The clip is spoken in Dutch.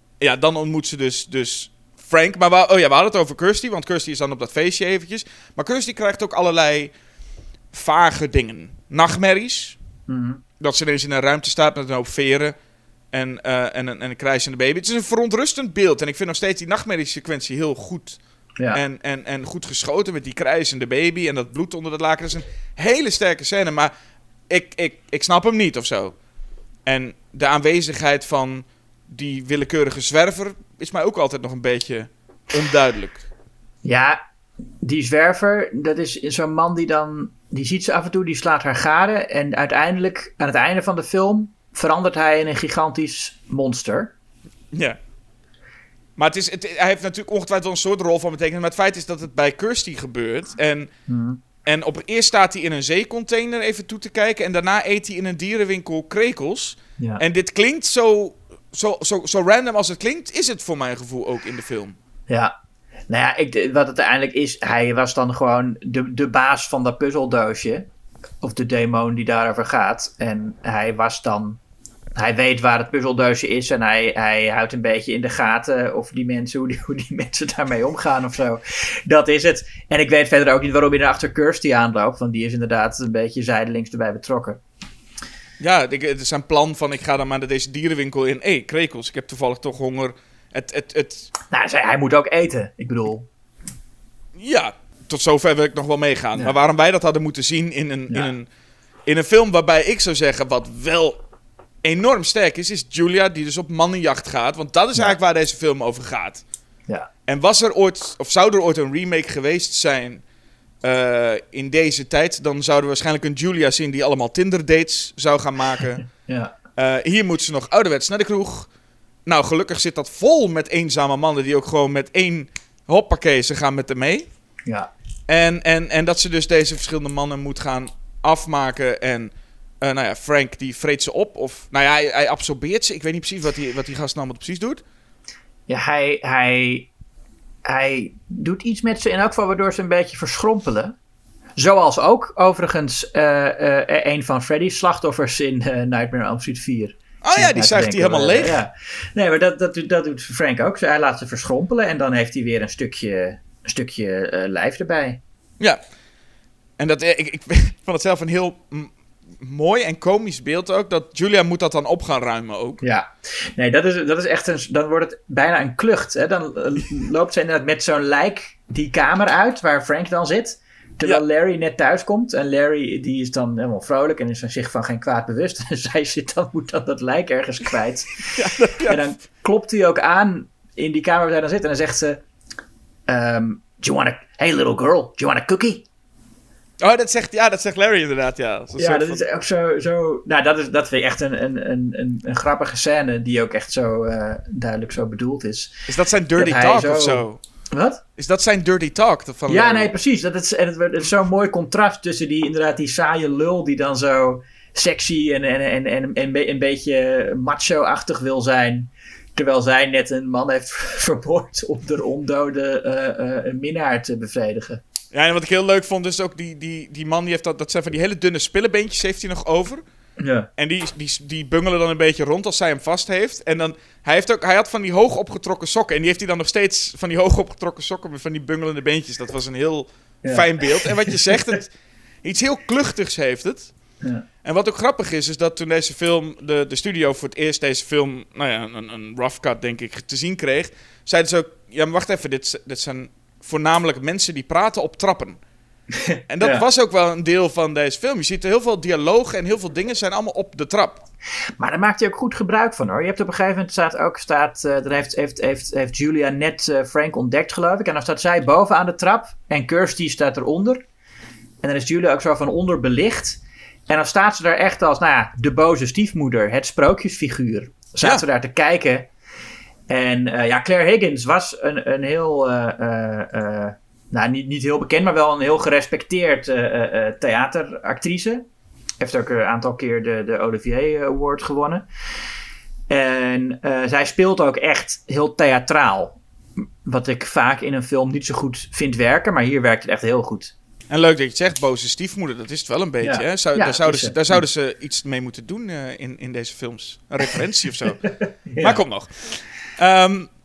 ja, dan ontmoet ze dus, dus Frank. Maar we, oh ja, we hadden het over Kirsty. Want Kirsty is dan op dat feestje eventjes. Maar Kirsty krijgt ook allerlei vage dingen. Nachtmerries. Mhm. Dat ze ineens in een ruimte staat met een hoop veren. En, eh, en, een, en een krijzende baby. Het is een verontrustend beeld. En ik vind nog steeds die nachtmerriesequentie heel goed ja. en, en, en goed geschoten met die krijzende baby en dat bloed onder dat laken. Dat is een hele sterke scène, maar ik, ik, ik snap hem niet of zo. En de aanwezigheid van die willekeurige zwerver is mij ook altijd nog een beetje onduidelijk. ja, die zwerver, dat is zo'n man die dan. Die ziet ze af en toe, die slaat haar gade. En uiteindelijk, aan het einde van de film, verandert hij in een gigantisch monster. Ja. Maar het is, het, hij heeft natuurlijk ongetwijfeld wel een soort rol van betekenis. Maar het feit is dat het bij Kirsty gebeurt. En, en op eerst staat hij in een zeecontainer even toe te kijken. En daarna eet hij in een dierenwinkel krekels. Ja. En dit klinkt zo, zo, zo, zo random als het klinkt, is het voor mijn gevoel ook in de film. Ja. Nou ja, ik, wat het uiteindelijk is, hij was dan gewoon de, de baas van dat puzzeldoosje. Of de demon die daarover gaat. En hij was dan. Hij weet waar het puzzeldoosje is en hij, hij houdt een beetje in de gaten of die mensen, hoe, die, hoe die mensen daarmee omgaan of zo. Dat is het. En ik weet verder ook niet waarom hij er achter Kirsty aanloopt, want die is inderdaad een beetje zijdelings erbij betrokken. Ja, het is een plan van ik ga dan maar naar deze dierenwinkel in. Hé, hey, krekels, ik heb toevallig toch honger. Het, het, het, Nou, hij, hij moet ook eten. Ik bedoel, ja, tot zover wil ik nog wel meegaan. Ja. Maar waarom wij dat hadden moeten zien in een, Ja. in, een, in een film waarbij ik zou zeggen, wat wel enorm sterk is, is Julia die dus op mannenjacht gaat. Want dat is eigenlijk waar deze film over gaat. ja. En was er ooit, of zou er ooit een remake geweest zijn eh, in deze tijd, dan zouden we waarschijnlijk een Julia zien die allemaal Tinder dates zou gaan maken. Ja. Eh, hier moet ze nog ouderwets naar de kroeg. Nou, gelukkig zit dat vol met eenzame mannen die ook gewoon met één hoppakee, ze gaan met hem mee. Ja. En, en, en dat ze dus deze verschillende mannen moet gaan afmaken. En eh, nou ja, Frank die vreet ze op. Of nou ja, hij, hij absorbeert ze. Ik weet niet precies wat die, wat die gast nou allemaal precies doet. Ja, hij, hij, hij doet iets met ze in elk geval waardoor ze een beetje verschrompelen. Zoals ook overigens eh, eh, een van Freddy's slachtoffers in Nightmare on Elm Street 4. Oh ja, die zuigt hij helemaal leeg. Ja. Nee, maar dat, dat, doet- dat doet Frank ook. Hij laat ze verschrompelen en dan heeft hij weer een stukje, een stukje lijf erbij. Ja. En dat, eh, ik, ik vond het zelf een heel mooi en komisch beeld ook. Dat Julia moet dat dan op gaan ruimen ook. Ja, nee, dat is, dat is echt een. Dan wordt het bijna een klucht. Hè? Dan eh, loopt ze inderdaad met zo'n lijk die kamer uit waar Frank dan zit. Terwijl Larry net thuis komt. En Larry die is dan helemaal vrolijk en is van zich van geen kwaad bewust. En zij zit dan, moet dan dat lijk ergens kwijt. En dan klopt hij ook aan in die kamer waar zij dan zit. En dan zegt ze: ehm, Do you want a, Hey little girl, do you want a cookie? Oh, dat zegt, ja, dat zegt Larry inderdaad, ja. Dat is een Ja, dat van- is ook zo. zo nou, dat, is, dat vind ik echt een, een, een, een, een grappige scène. Die ook echt zo eh, duidelijk zo bedoeld is. Is dat zijn dirty dat talk zo- of zo? Wat? Is dat zijn dirty talk? Van Ja, Larry? nee, precies. Dat is, en het, is zo'n mooi contrast tussen die, inderdaad, die saaie lul die dan zo sexy en, en, en, en, en een beetje macho-achtig wil zijn. Terwijl zij net een man heeft vermoord om de ondode eh, eh, minnaar te bevredigen. Ja, en wat ik heel leuk vond is ook die, die, die man die heeft dat, dat zijn van die hele dunne spillebeentjes heeft hij nog over. Ja. En die, die, die bungelen dan een beetje rond als zij hem vast heeft. En dan, hij, heeft ook, hij had van die hoog opgetrokken sokken. En die heeft hij dan nog steeds van die hoog opgetrokken sokken met van die bungelende beentjes. Dat was een heel Ja. fijn beeld. En wat je zegt, het, iets heel kluchtigs heeft het. Ja. En wat ook grappig is, is dat toen deze film, de, de studio voor het eerst deze film, nou ja, een, een rough cut denk ik, te zien kreeg, zeiden ze ook, ja maar wacht even, dit, dit zijn voornamelijk mensen die praten op trappen. En dat Ja. was ook wel een deel van deze film. Je ziet er heel veel dialogen en heel veel dingen zijn allemaal op de trap. Maar daar maakt hij ook goed gebruik van hoor. Je hebt op een gegeven moment staat ook, staat, eh daar heeft, heeft, heeft, heeft Julia net eh, Frank ontdekt geloof ik. En dan staat zij boven aan de trap en Kirsty staat eronder. En dan is Julia ook zo van onder belicht. En dan staat ze daar echt als, nou ja, de boze stiefmoeder, het sprookjesfiguur. Ja. ze daar te kijken. En eh, ja, Claire Higgins was een, een heel, eh, eh, nou niet, niet heel bekend, maar wel een heel gerespecteerd theateractrice. Heeft ook een aantal keer de, de Olivier Award gewonnen. En zij speelt ook echt heel theatraal. Wat ik vaak in een film niet zo goed vind werken, maar hier werkt het echt heel goed. En leuk dat je het zegt, boze stiefmoeder, dat is het wel een beetje. Ja. Hè? Zou, Ja, daar, zouden ze, daar zouden ze iets mee moeten doen in, in deze films. Een referentie of zo. Maar komt nog. Ehm,